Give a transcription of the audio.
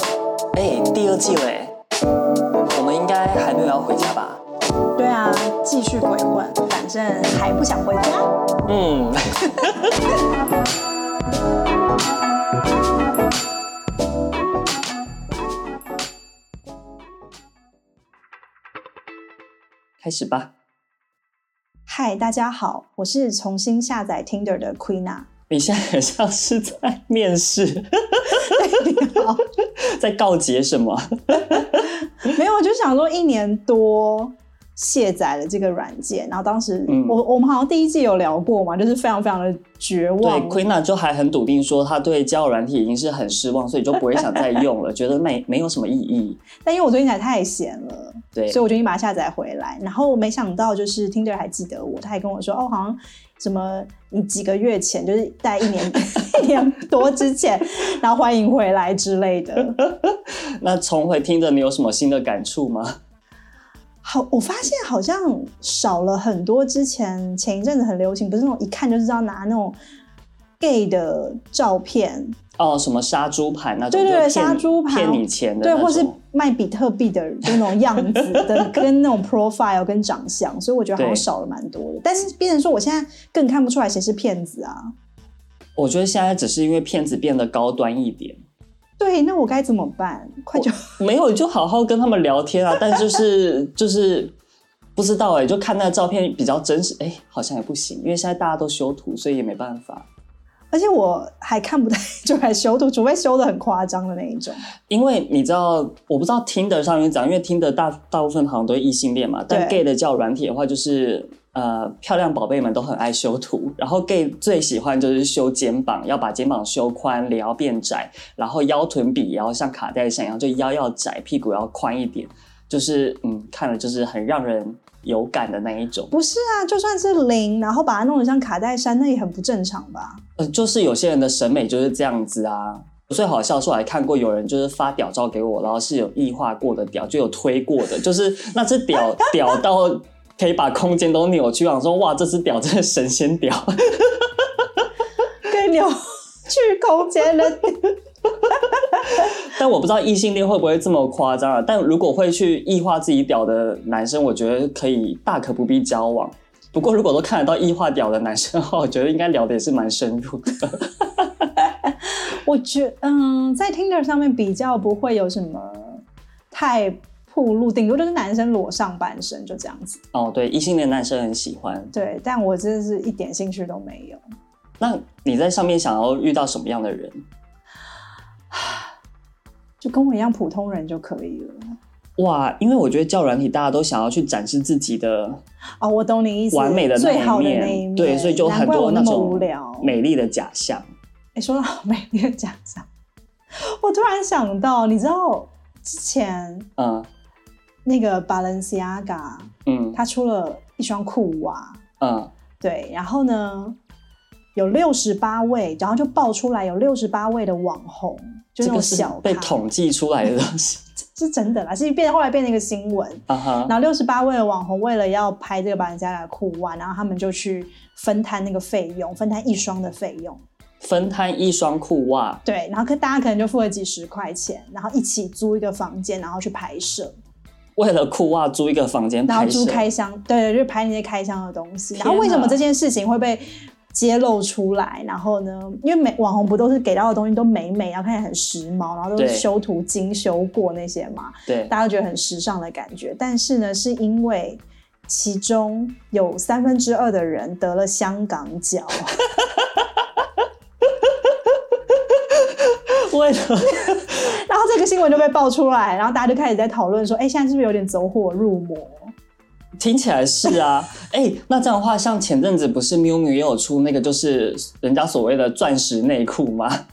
第二季了，我们应该还没有要回家吧？对啊，继续鬼混，反正还不想回家。嗯。开始吧。嗨，大家好，我是重新下载 Tinder 的 Queena。你现在很像是在面试。你好，在告诫什么？没有，我就想说一年多。卸载了这个软件，然后当时、嗯、我我们好像第一季有聊过嘛，就是非常非常的绝望。对，Queena 就还很笃定说他对交友软体已经是很失望，所以就不会想再用了，觉得没没有什么意义。但因为我最近才太闲了，对，所以我决定把它下载回来。然后没想到就是 Tinder 还记得我，他还跟我说哦，好像什么你几个月前就是在一年 一年多之前，然后欢迎回来之类的。那重回 Tinder 你有什么新的感触吗？好，我发现好像少了很多之前前一阵子很流行，不是那种一看就知道拿那种 gay 的照片哦，什么杀猪盘那种，对对对，杀猪盘骗你钱的，对，或是卖比特币的就那种样子的，跟那种 profile 跟长相，所以我觉得好像少了蛮多的。但是变成说，我现在更看不出来谁是骗子啊。我觉得现在只是因为骗子变得高端一点。对，那我该怎么办？快就没有，就好好跟他们聊天啊！但就是 就是不知道哎、欸，就看那个照片比较真实，哎，好像也不行，因为现在大家都修图，所以也没办法。而且我还看不太，就还修图，除非修的很夸张的那一种。因为你知道，我不知道 Tinder 上面讲，因为 Tinder 大大部分好像都是异性恋嘛，但 gay 的交友软体的话，就是。呃，漂亮宝贝们都很爱修图，然后 gay 最喜欢就是修肩膀，要把肩膀修宽，脸要变窄，然后腰臀比也要像卡戴珊一样，就腰要窄，屁股要宽一点，就是嗯，看了就是很让人有感的那一种。不是啊，就算是零，然后把它弄得像卡戴珊，那也很不正常吧？呃，就是有些人的审美就是这样子啊。最好笑是我还看过有人就是发屌照给我，然后是有异化过的屌，就有推过的，就是那只屌 屌到。可以把空间都扭曲，我说哇，这只屌真的神仙屌，可以扭曲空间的。但我不知道异性恋会不会这么夸张啊？但如果会去异化自己屌的男生，我觉得可以大可不必交往。不过如果都看得到异化屌的男生的话，我觉得应该聊的也是蛮深入的。我觉得嗯，在 Tinder 上面比较不会有什么太。铺路顶多就是男生裸上半身就这样子哦，对，异性恋男生很喜欢，对，但我真的是一点兴趣都没有。那你在上面想要遇到什么样的人？就跟我一样普通人就可以了。哇，因为我觉得交友软体大家都想要去展示自己的哦，我懂你意思，完美的那最好的那一面，对，所以就很多那种无聊美丽的假象。哎，说到 美丽的假象，我突然想到，你知道之前嗯。那个 Balenciaga，嗯，他出了一双裤袜，嗯，对，然后呢，有六十八位，然后就爆出来有六十八位的网红，就那种小，被统计出来的东西，是真的啦，是变后来变成一个新闻，然后六十八位的网红为了要拍这个 Balenciaga 的裤袜，然后他们就去分摊那个费用，分摊一双的费用，分摊一双裤袜，对，然后可大家可能就付了几十块钱，然后一起租一个房间，然后去拍摄。为了裤袜租一个房间，然后租开箱，对对，就拍那些开箱的东西。然后为什么这件事情会被揭露出来？然后呢，因为美网红不都是给到的东西都美美，然后看起来很时髦，然后都是修图精修过那些嘛？对，大家都觉得很时尚的感觉。但是呢，是因为其中有三分之二的人得了香港脚。为什么？这个新闻就被爆出来，然后大家就开始在讨论说：“哎，现在是不是有点走火入魔？”听起来是啊，哎，那这样的话，像前阵子不是 Miu Miu 也有出那个，就是人家所谓的钻石内裤吗？